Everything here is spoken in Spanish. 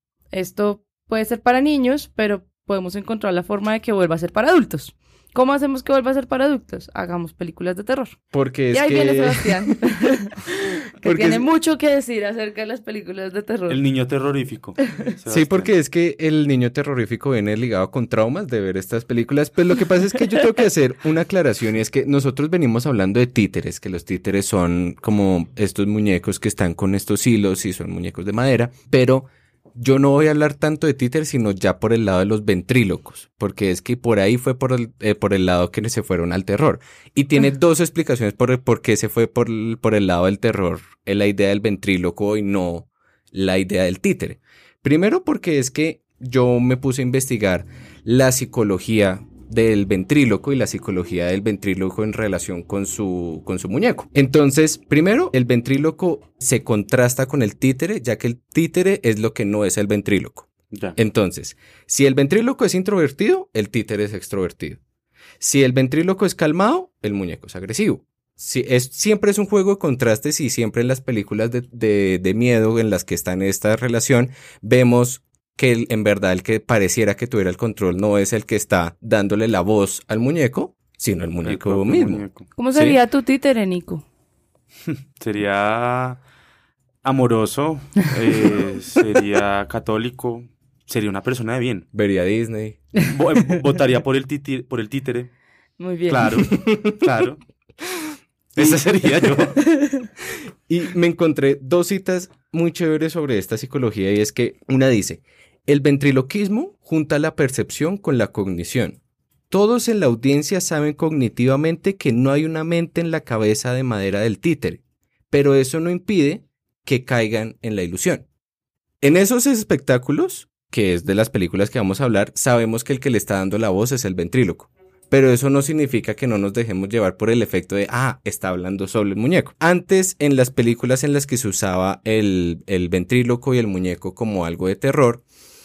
esto puede ser para niños, pero podemos encontrar la forma de que vuelva a ser para adultos. ¿Cómo hacemos que vuelva a ser para adultos? Hagamos películas de terror. Porque es y ahí que... viene Sebastián, que Porque tiene es- mucho que decir acerca de las películas de terror. El niño terrorífico. Sí, porque es que el niño terrorífico viene ligado con traumas de ver estas películas. Pues lo que pasa es que yo tengo que hacer una aclaración y es que nosotros venimos hablando de títeres, que los títeres son como estos muñecos que están con estos hilos y son muñecos de madera, pero yo no voy a hablar tanto de títeres, sino ya por el lado de los ventrílocos, porque es que por ahí fue por el, eh, por el lado que se fueron al terror. Y tiene dos explicaciones por, por qué se fue por el, por el lado del terror, eh, la idea del ventríloco y no la idea del títere. Primero porque es que yo me puse a investigar la psicología del ventríloco y la psicología del ventríloco en relación con su, con su muñeco. Entonces, primero, el ventríloco se contrasta con el títere, ya que el títere es lo que no es el ventríloco. Ya. Entonces, si el ventríloco es introvertido, el títere es extrovertido. Si el ventríloco es calmado, el muñeco es agresivo. Si es, siempre es un juego de contrastes y siempre en las películas de, de- de miedo en las que está en esta relación, vemos que el- en verdad el que pareciera que tuviera el control no es el que está dándole la voz al muñeco, sino el muñeco mismo. muñeco. ¿Cómo Sí. sería tu títere, Nico? Sería amoroso, eh, sería católico, sería una persona de bien. Vería Disney. Vo- eh, votaría por el, titi- por el títere. Muy bien. Claro, claro. Ese sería yo. Y me encontré dos citas muy chéveres sobre esta psicología y es que una dice, el ventriloquismo junta la percepción con la cognición. Todos en la audiencia saben cognitivamente que no hay una mente en la cabeza de madera del títere, pero eso no impide que caigan en la ilusión. En esos espectáculos, que es de las películas que vamos a hablar, sabemos que el que le está dando la voz es el ventríloco. Pero eso no significa que no nos dejemos llevar por el efecto de, ah, está hablando solo el muñeco. Antes, en las películas en las que se usaba el, el ventríloco y el muñeco como algo de terror,